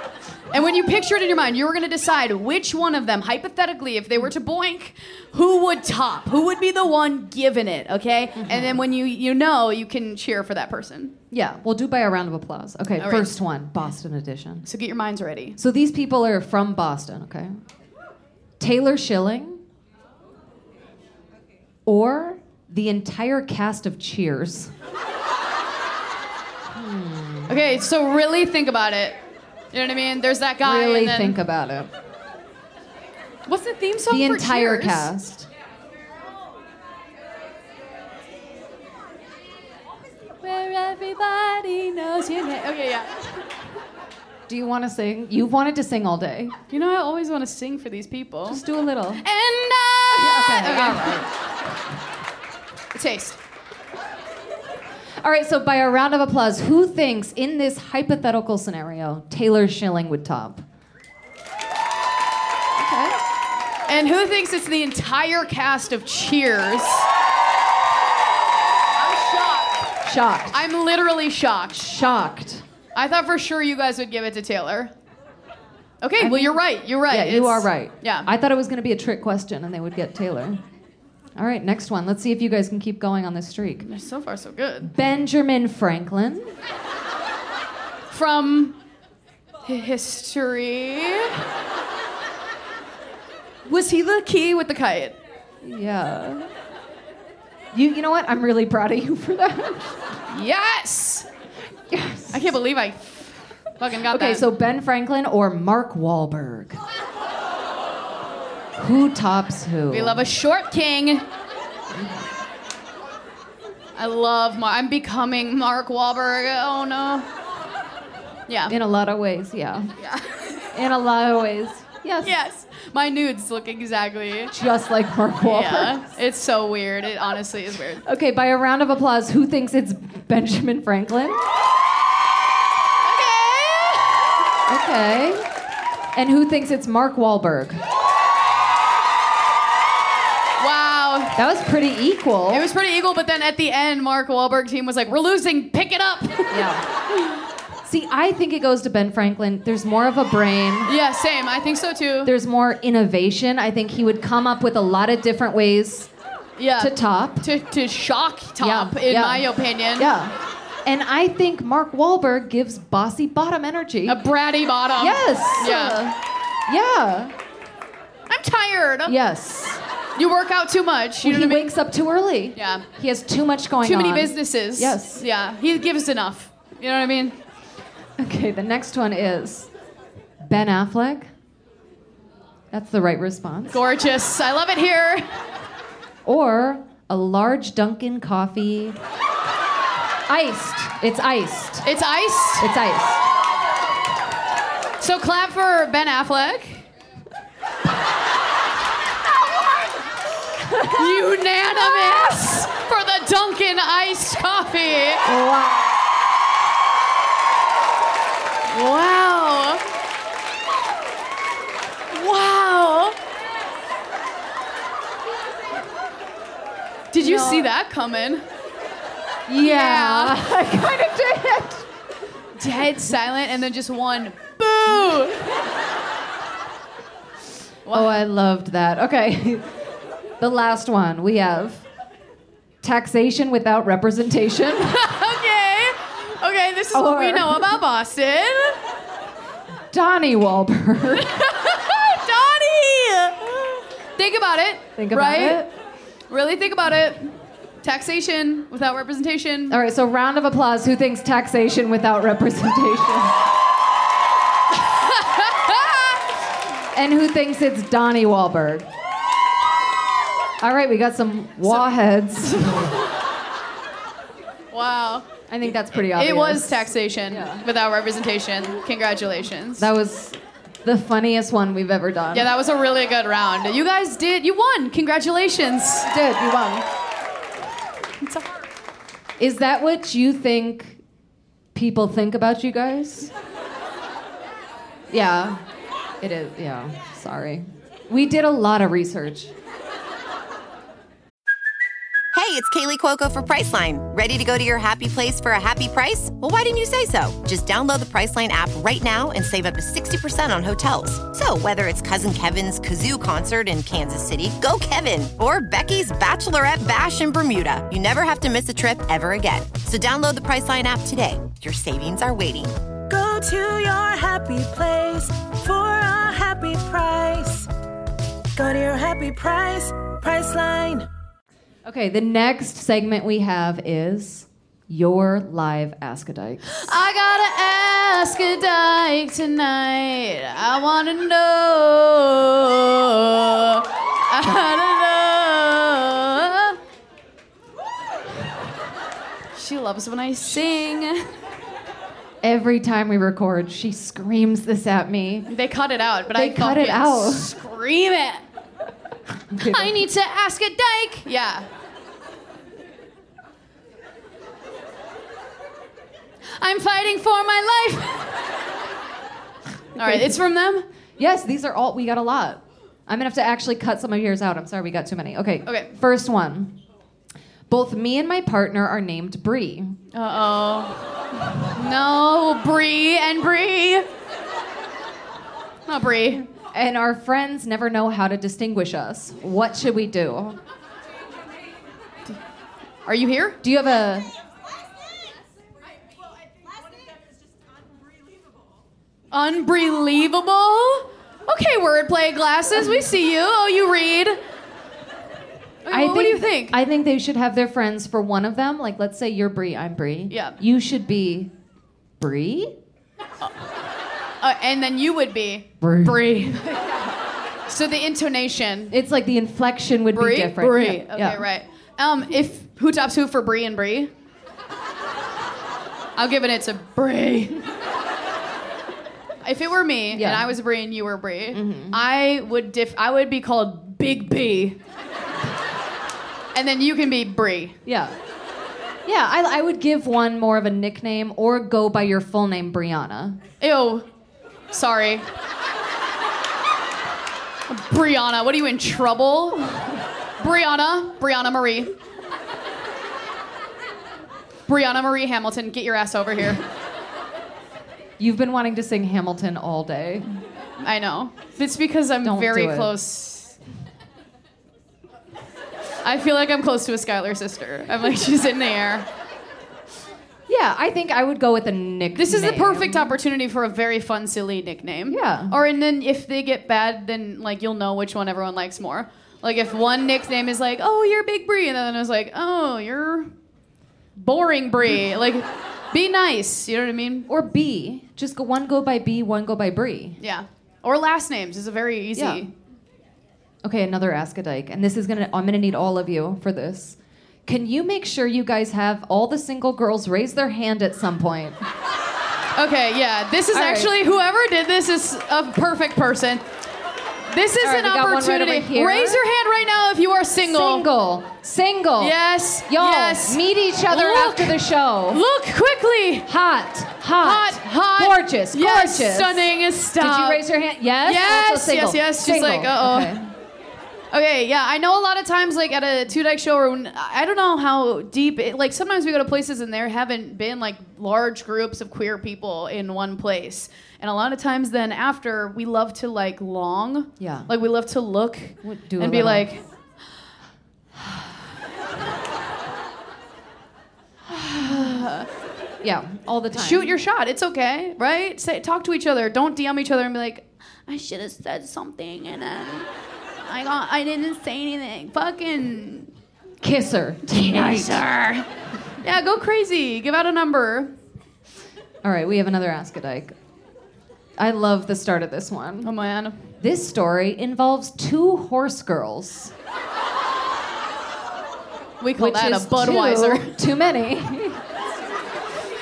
and when you picture it in your mind, you were gonna decide which one of them, hypothetically, if they were to boink, who would top, who would be the one given it, okay? And then when you you know, you can cheer for that person. yeah, we'll do by a round of applause. Okay, All right. first one, Boston Edition. So get your minds ready. So these people are from Boston, okay? Taylor Schilling or the entire cast of Cheers. Okay, so really think about it. You know what I mean? There's that guy. and Really then- think about it. What's the theme song? The for entire Cheers? cast. Where everybody knows your name. Okay, yeah. Do you want to sing? You've wanted to sing all day. You know, I always want to sing for these people. Just do a little. And I. Okay, all Taste. All right, so by a round of applause, who thinks in this hypothetical scenario Taylor Schilling would top? Okay. And who thinks it's the entire cast of Cheers? I'm shocked. Shocked. I'm literally shocked. Shocked. I thought for sure you guys would give it to Taylor. Okay, well, mean- you're right. You're right. Yeah, you It's- are right. Yeah. I thought it was going to be a trick question and they would get Taylor. All right, next one. Let's see if you guys can keep going on this streak. so far, so good. Benjamin Franklin From hi- history. Was he the key with the kite? Yeah. You, you know what? I'm really proud of you for that. Yes! Yes. I can't believe I fucking got that. Okay, so Ben Franklin or Mark Wahlberg? Who tops who? We love a short king. I love Mark. I'm becoming Mark Wahlberg. Oh no. Yeah. In a lot of ways, yeah. In a lot of ways. Yes. yes. My nudes look exactly. Just like Mark Wahlberg. Yeah. It's so weird. It honestly is weird. Okay, by a round of applause, who thinks it's Benjamin Franklin? Okay. Okay. And who thinks it's Mark Wahlberg? Wow. That was pretty equal. It was pretty equal, but then at the end, Mark Wahlberg team was like, "We're losing. Pick it up." yeah. See, I think it goes to Ben Franklin. There's more of a brain. yeah. Same. I think so too. there's more innovation. I think he would come up with a lot of different ways yeah. to top. To, to shock top, Yeah, in yeah. my opinion. Yeah. And I think Mark Wahlberg gives bossy bottom energy. A bratty bottom. yes. Yeah. Yeah. I'm tired. Yes. You work out too much. You know he what I mean? wakes up too early. Yeah. He has too much going Too on. many businesses. Yes. Yeah. He gives enough. You know what I mean? Okay, the next one is Ben Affleck. That's the right response. Gorgeous. I love it here. Or a large Dunkin' coffee. Iced. It's iced. It's iced. It's iced. So clap for Ben Affleck. Unanimous for the Dunkin' iced coffee. Wow. Wow. Did you see that coming? Yeah, I kind of did. Dead silent and then just one boo. Oh, I loved that. Okay. The last one we have taxation without representation, Okay. Okay, this is what we Or- know about Boston. Donnie Wahlberg. Donnie! Think about it. Think about right? it. Really think about it. Taxation without representation. All right, so round of applause. Who thinks taxation without representation? and who thinks it's Donnie Wahlberg? All right, we got some Wahheads. Wow. I think that's pretty obvious. It was taxation without representation. Congratulations. That was the funniest one we've ever done. yeah, that was a really good round. You guys did. You won. Congratulations. did. You won. Is that what you think people think about you guys? Yeah. It is. Yeah. Sorry. We did a lot of research. Hey, it's Kaylee Cuoco for Priceline. Ready to go to your happy place for a happy price? Well, why didn't you say so? Just download the Priceline app right now and save up to 60% on hotels. So, whether it's Cousin Kevin's Kazoo concert in Kansas City, go Kevin, or Becky's Bachelorette Bash in Bermuda, you never have to miss a trip ever again. So, download the Priceline app today. Your savings are waiting. Go to your happy place for a happy price. Go to your happy price, Priceline. Okay, the next segment we have is your live Ask a Dyke. I gotta ask a dyke tonight. I wanna know. I don't know. She loves when I sing. Every time we record, she screams this at me. They cut it out, but I They cut it fucking out. Scream it. I need to ask a dyke. Yeah. I'm fighting for my life. All right, it's from them. Yes, these are all, we got a lot. I'm gonna have to actually cut some of yours out. I'm sorry, we got too many. Okay. Okay. First one. Both me and my partner are named Bree. Uh oh. No, Bree and Bree. Not Bree. And our friends never know how to distinguish us. What should we do? Are you here? Do you have a. Unbelievable. Okay, wordplay glasses. We see you. Oh, you read. Okay, well, what do you think? I think they should have their friends for one of them. Like, let's say you're Bree, I'm Bree. Yeah. You should be Bree? Uh, and then you would be Bree. Bree. So the intonation. It's like the inflection would Brie? be different. Brie. Yeah, Okay, yeah. right. Um, if who tops who for Brie and Brie? I'm giving it to Brie. If it were me and Yeah. Mm-hmm. I was Brie and you were Brie, I would diff. I would be called Big B. and then you can be Brie. Yeah. Yeah, I, I would give one more of a nickname or go by your full name, Brianna. Ew. Sorry. Brianna, what are you in trouble? Brianna, Brianna Marie. Brianna Marie Hamilton, get your ass over here. You've been wanting to sing Hamilton all day. I know. It's because I'm Don't very do it. close. I feel like I'm close to a Skylar sister. I'm like, she's in the air. Yeah, I think I would go with a nickname. This is the perfect opportunity for a very fun, silly nickname. Yeah. Or and then if they get bad, then like you'll know which one everyone likes more. Like if one nickname is like, "Oh, you're Big Bree," and then I was like, "Oh, you're boring Bree." Like, be nice. You know what I mean? Or B. Just go one go by B, one go by Bree. Yeah. Or last names is a very easy. Yeah. Okay, another ask a dyke, and this is gonna. I'm gonna need all of you for this. Can you make sure you guys have all the single girls raise their hand at some point? Okay. Yeah. This is All right. actually whoever did this is a perfect person. This is All an right, we got one right over opportunity. here. Raise your hand right now if you are single. Single, single. Yes. Y'all yes. meet each other Look. after the show. Look quickly. Hot, hot, Hot, hot. gorgeous, yes, gorgeous. Stunning is Did stuff. you raise your hand? Yes. Yes, Also single. yes, yes. She's Single. like, uh-oh. Okay. Okay, yeah, I know a lot of times, like at a two deck show, or when, I don't know how deep. It, like sometimes we go to places and there haven't been like large groups of queer people in one place, and a lot of times then after we love to like long, Yeah. like we love to look Would do a and be little. like. Yeah, all the time. Shoot your shot. It's okay, right? Say, talk to each other. Don't DM each other and be like, I should have said something and then I got, I didn't say anything. Fucking kisser tonight. yeah, go crazy. Give out a number. All right, we have another ask a dyke. I love the start of this one. Oh man, This story involves two horse girls, we call which that a is Budweiser. Too, too many.